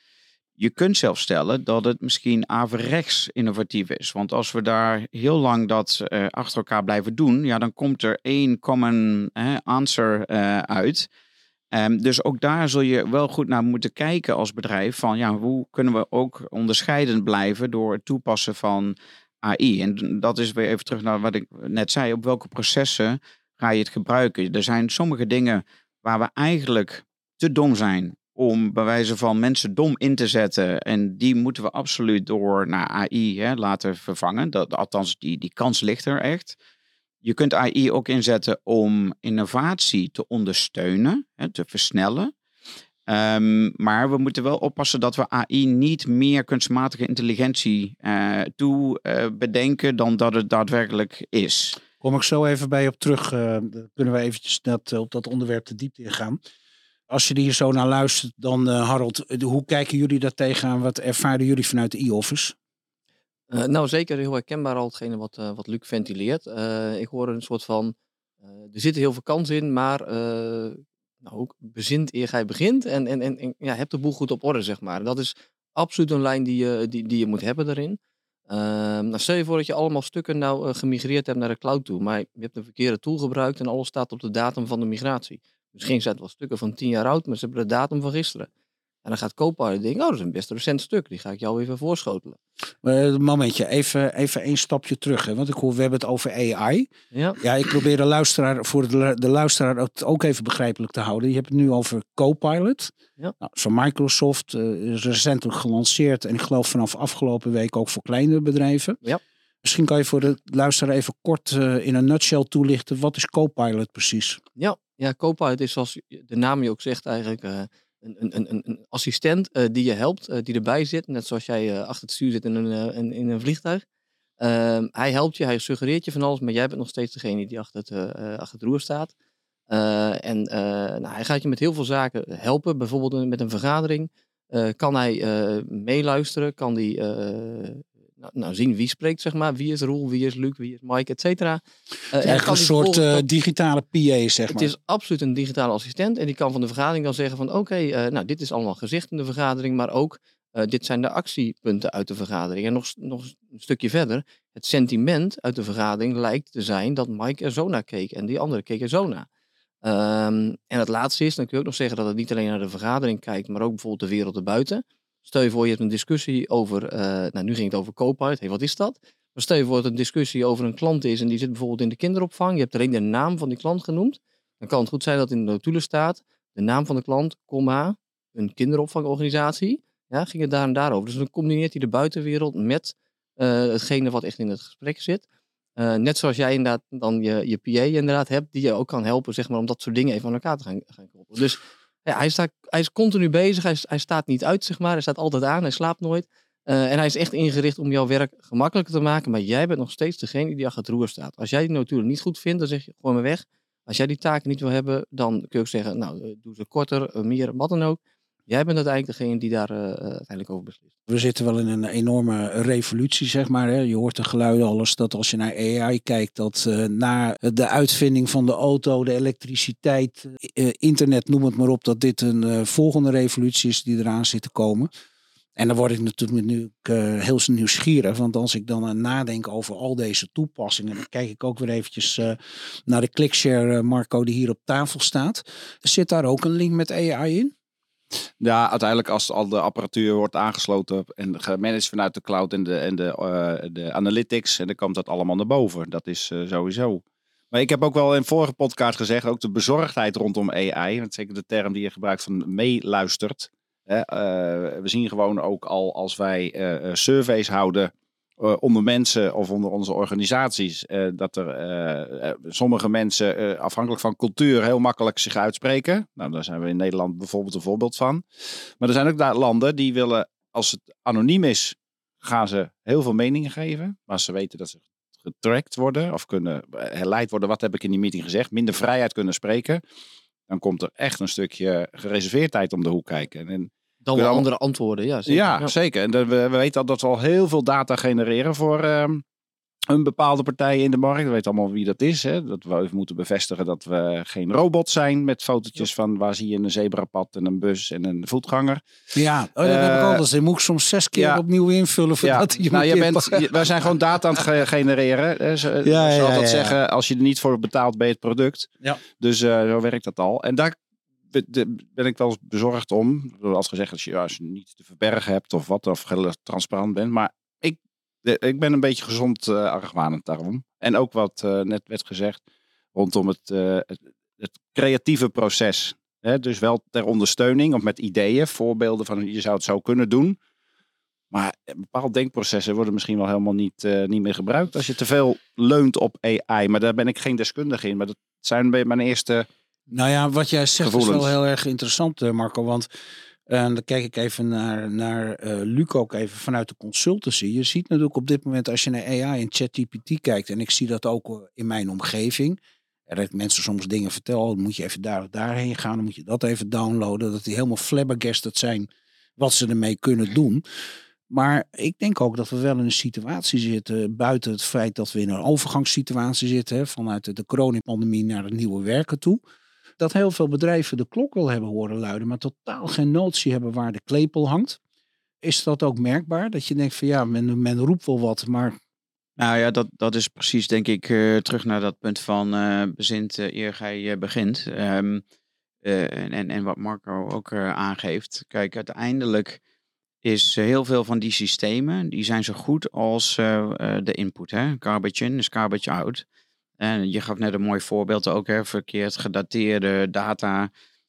Je kunt zelf stellen dat het misschien averechts innovatief is. Want als we daar heel lang dat uh, achter elkaar blijven doen, ja, dan komt er één common answer uh, uit. Um, dus ook daar zul je wel goed naar moeten kijken als bedrijf. Van ja, hoe kunnen we ook onderscheidend blijven door het toepassen van AI? En dat is weer even terug naar wat ik net zei. Op welke processen ga je het gebruiken? Er zijn sommige dingen waar we eigenlijk te dom zijn om bij wijze van mensen dom in te zetten. En die moeten we absoluut door naar AI hè, laten vervangen. Dat, althans, die, die kans ligt er echt. Je kunt AI ook inzetten om innovatie te ondersteunen, hè, te versnellen. Um, maar we moeten wel oppassen dat we AI niet meer kunstmatige intelligentie uh, toe uh, bedenken dan dat het daadwerkelijk is. Kom ik zo even bij op terug. Uh, kunnen we eventjes net op dat onderwerp de diepte ingaan. Als je hier zo naar luistert, dan Harold, hoe kijken jullie daar tegenaan? Wat ervaren jullie vanuit de e-office? Uh, nou, zeker heel herkenbaar al hetgene wat, uh, wat Luc ventileert. Uh, ik hoor een soort van, er zit heel veel kans in, maar nou, ook bezint eer gij begint en, en, en, ja, heb de boel goed op orde, zeg maar. Dat is absoluut een lijn die je, die, die je moet hebben daarin. Nou, stel je voor dat je allemaal stukken nou gemigreerd hebt naar de cloud toe, maar je hebt een verkeerde tool gebruikt en alles staat op de datum van de migratie. Misschien zijn het wel stukken van tien jaar oud, maar ze hebben de datum van gisteren. En dan gaat Copilot denken, oh, dat is een best recent stuk. Die ga ik jou even voorschotelen. Uh, momentje, even, even een stapje terug. Hè? Want ik hoor, we hebben het over AI. Ja, ja ik probeer de luisteraar, voor de, de luisteraar het ook even begrijpelijk te houden. Je hebt het nu over Copilot. Ja. Nou, van Microsoft uh, is recentelijk gelanceerd. En ik geloof vanaf afgelopen week ook voor kleinere bedrijven. Ja. Misschien kan je voor de luisteraar even kort uh, in een nutshell toelichten. Wat is Copilot precies? Ja, ja Copilot is zoals de naam je ook zegt eigenlijk een, een, een, assistent uh, die je helpt, uh, die erbij zit. Net zoals jij achter het stuur zit in een, in een vliegtuig. Ehm, hij helpt je, hij suggereert je van alles, maar jij bent nog steeds degene die achter het, achter het roer staat. en nou, hij gaat je met heel veel zaken helpen. Bijvoorbeeld met een vergadering. kan hij meeluisteren? Kan hij nou, nou, zien wie spreekt, zeg maar. Wie is Roel, wie is Luc, wie is Mike, et cetera. Uh, een soort uh, digitale PA, zeg maar. Het is absoluut een digitale assistent. En die kan van de vergadering dan zeggen van... oké, okay, uh, nou, dit is allemaal gezegd in de vergadering. Maar ook eh, dit zijn de actiepunten uit de vergadering. En nog, nog een stukje verder, het sentiment uit de vergadering lijkt te zijn dat Mike er zo naar keek en die andere keek er zo naar. Ehm, en het laatste is, dan kun je ook nog zeggen dat het niet alleen naar de vergadering kijkt, maar ook bijvoorbeeld de wereld erbuiten. Stel je voor, je hebt een discussie over, eh, nou nu ging het over Copilot, hey, wat is dat? Maar stel je voor dat een discussie over een klant is en die zit bijvoorbeeld in de kinderopvang, je hebt alleen de naam van die klant genoemd, dan kan het goed zijn dat in de notulen staat de naam van de klant, comma, een kinderopvangorganisatie. Ja, ging het daar en daarover. Dus dan combineert hij de buitenwereld met uh, hetgene wat echt in het gesprek zit. Uh, net zoals jij inderdaad dan je, je PA inderdaad hebt, die je ook kan helpen zeg maar, om dat soort dingen even aan elkaar te gaan, gaan koppelen. Dus ja, hij, staat, hij is continu bezig, hij, staat niet uit, zeg maar. Hij staat altijd aan, hij slaapt nooit. Uh, en hij is echt ingericht om jouw werk gemakkelijker te maken, maar jij bent nog steeds degene die achter het roer staat. Als jij die natuurlijk niet goed vindt, dan zeg je gewoon maar weg. Als jij die taken niet wil hebben, dan kun je ook zeggen, nou, doe ze korter, meer, wat dan ook. Jij bent uiteindelijk degene die daar uh, uiteindelijk over beslist. We zitten wel in een enorme revolutie, zeg maar. Hè. Je hoort de geluiden alles dat als je naar AI kijkt, dat uh, na de uitvinding van de auto, de elektriciteit, internet, noem het maar op, dat dit een volgende revolutie is die eraan zit te komen. En dan word ik natuurlijk nu heel nieuwsgierig. Want als ik dan nadenk over al deze toepassingen. Dan kijk ik ook weer eventjes naar de Clickshare Marco die hier op tafel staat. Zit daar ook een link met AI in? Ja, uiteindelijk als al de apparatuur wordt aangesloten en gemanaged vanuit de cloud en de, en de, de analytics. En dan komt dat allemaal naar boven. Dat is sowieso. Maar ik heb ook wel in vorige podcast gezegd, ook de bezorgdheid rondom AI. Want zeker de term die je gebruikt van meeluistert. Uh, we zien gewoon ook al als wij surveys houden onder mensen of onder onze organisaties, dat er sommige mensen afhankelijk van cultuur heel makkelijk zich uitspreken. Nou, daar zijn we in Nederland bijvoorbeeld een voorbeeld van. Maar er zijn ook landen die willen, als het anoniem is, gaan ze heel veel meningen geven. Maar ze weten dat ze getrackt worden of kunnen herleid worden. Wat heb ik in die meeting gezegd? Minder vrijheid kunnen spreken dan komt er echt een stukje gereserveerdheid om de hoek kijken. En dan wel andere antwoorden, ja. Zeker. Ja, zeker. En we, we, weten al dat we al heel veel data genereren voor um, een bepaalde partij in de markt. We weten allemaal wie dat is. Hè? Dat we even moeten bevestigen dat we geen robot zijn met fotootjes van waar zie je een zebrapad en een bus en een voetganger. Ja, oh, dat uh, heb ik al. Dus moet ik soms zes keer ja. opnieuw invullen voordat ja. je nou, je bent, je, Wij zijn gewoon data aan het genereren. Hè? Zo, ja, ja, altijd zeggen, als je er niet voor betaalt, ben je het product. Ja. Dus uh, zo werkt dat al. En daar ben ik wel bezorgd om. Als gezegd, als je, als je niet te verbergen hebt of wat, of transparant bent. Maar ik, ik ben een beetje gezond uh, argwanend daarom. En ook wat uh, net werd gezegd rondom het, uh, het, het, creatieve proces. Hè? Dus wel ter ondersteuning of met ideeën, voorbeelden van je zou het zo kunnen doen. Maar bepaalde denkprocessen worden misschien wel helemaal niet, niet meer gebruikt als je te veel leunt op AI. Maar daar ben ik geen deskundige in. Maar dat zijn mijn eerste nou ja, wat jij zegt is wel heel erg interessant, eh, Marco. Want uh, dan kijk ik even naar, naar uh, Luc ook even vanuit de consultancy. Je ziet natuurlijk op dit moment als je naar AI en ChatGPT kijkt. En ik zie dat ook in mijn omgeving. Er dat mensen soms dingen vertellen. Dan moet je even daar of daarheen gaan. Dan moet je dat even downloaden. Dat die helemaal flabbergasted zijn wat ze ermee kunnen doen. Maar ik denk ook dat we wel in een situatie zitten, buiten het feit dat we in een overgangssituatie zitten, vanuit de coronapandemie naar het nieuwe werken toe dat heel veel bedrijven de klok wel hebben horen luiden, maar totaal geen notie hebben waar de klepel hangt. Is dat ook merkbaar? Dat je denkt van ja, men, men roept wel wat, maar nou ja, dat, dat is precies denk ik uh, terug naar dat punt van uh, bezint uh, eer gij begint. Um, en, en wat Marco ook aangeeft. Kijk, uiteindelijk is heel veel van die systemen, die zijn zo goed als de input. Hè? Garbage in is garbage out. En je gaf net een mooi voorbeeld ook, hè, verkeerd gedateerde data.